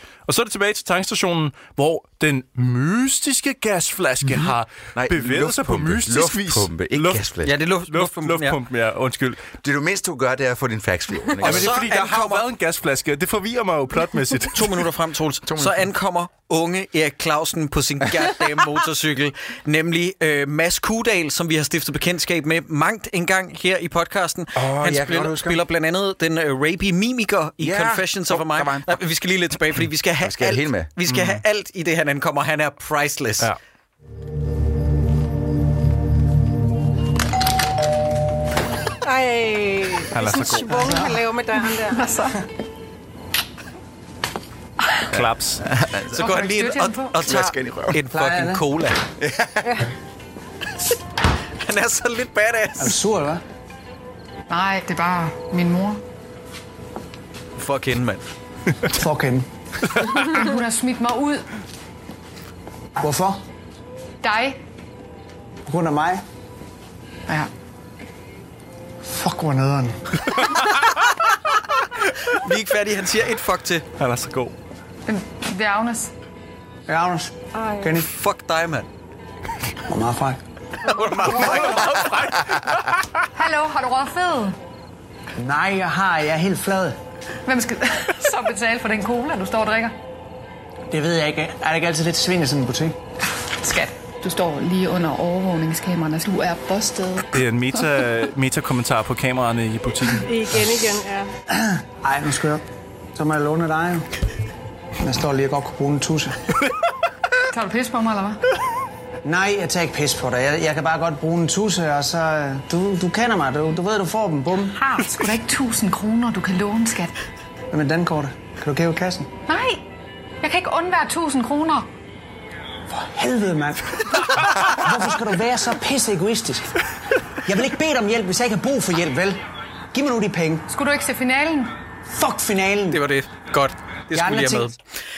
Og så er det tilbage til tankstationen, hvor den mystiske gasflaske har Mhm. Nej, bevæget sig på luftpumpe. mystisk vis. Luftpumpe, ikke gasflaske. Ja, det er luft, Luft, luftpumpen, ja. Undskyld. Det du mindst, du gør, det er at få din fax flåen, ikke? Ja, men det så er fordi, der har jo ankommer- været en gasflaske, og det forvirrer mig jo plotmæssigt. To minutter frem, Troels. Så ankommer unge Erik Clausen på sin goddamn motorcykel, nemlig øh, Mads Kudal, som vi har stiftet bekendtskab med mangt en gang her i podcasten. Oh, Han jeg kan godt spiller, huske ham. spiller blandt andet den øh, rapey mimiker i Ja. Confessions of a Kom, Mind. kom an. Nej, vi skal lige lidt tilbage, fordi vi skal have, skal have alt, det hele med. Mm. Vi skal have alt i det, han ankommer. Han er priceless. Ja. Ej, han er er så sådan god. svung, han laver med døren der. Klaps. Så går han lige ind støtte og, ham og tager Smasker ind i røven. en fucking cola. Han er så lidt Altså, badass. sur, eller hvad? Nej, det er bare min mor. Fuck hende, mand. Fuck hende. Hun har smidt mig ud. Hvorfor? Dig. Hun og mig. Ja. Fuck, hvor nederen. Vi er ikke færdige. Han siger et fuck til. Han er så god. Den ved Agnes. Ja, Anders. Kenny. Fuck dig, mand. Hvor meget fræk. Hallo, har du råd fed? Nej, jeg har. Jeg er helt flad. Hvem skal så betale for den cola, du står og drikker? Det ved jeg ikke. Er det ikke altid lidt svin i sådan en butik? Skat. Du står lige under overvågningskameraerne, så du er busted. Det er en meta, meta-kommentar på kameraerne i butikken. Igen, igen, ja. Ej, nu skal jeg op. Så må jeg låne dig jo. Jeg står lige og godt kunne bruge en tusse. Tager du pis på mig, eller hvad? Nej, jeg tager ikke pis på dig. Jeg, jeg kan bare godt bruge en tusse, og så... øh, Du, du kender mig. Du, du ved, du får dem. Bum. Har du sgu da ikke 1000 kroner, du kan låne, skat? Hvad med dankortet? Kan du kæve kassen? Nej, jeg kan ikke undvære 1000 kroner. Helvede, mand. Hvorfor skal du være så pisse egoistisk? Jeg vil ikke bede dig om hjælp, hvis jeg ikke har brug for hjælp, vel? Giv mig nu de penge. Skulle du ikke se finalen? Fuck finalen. Det var det. Godt. Det skulle jeg med.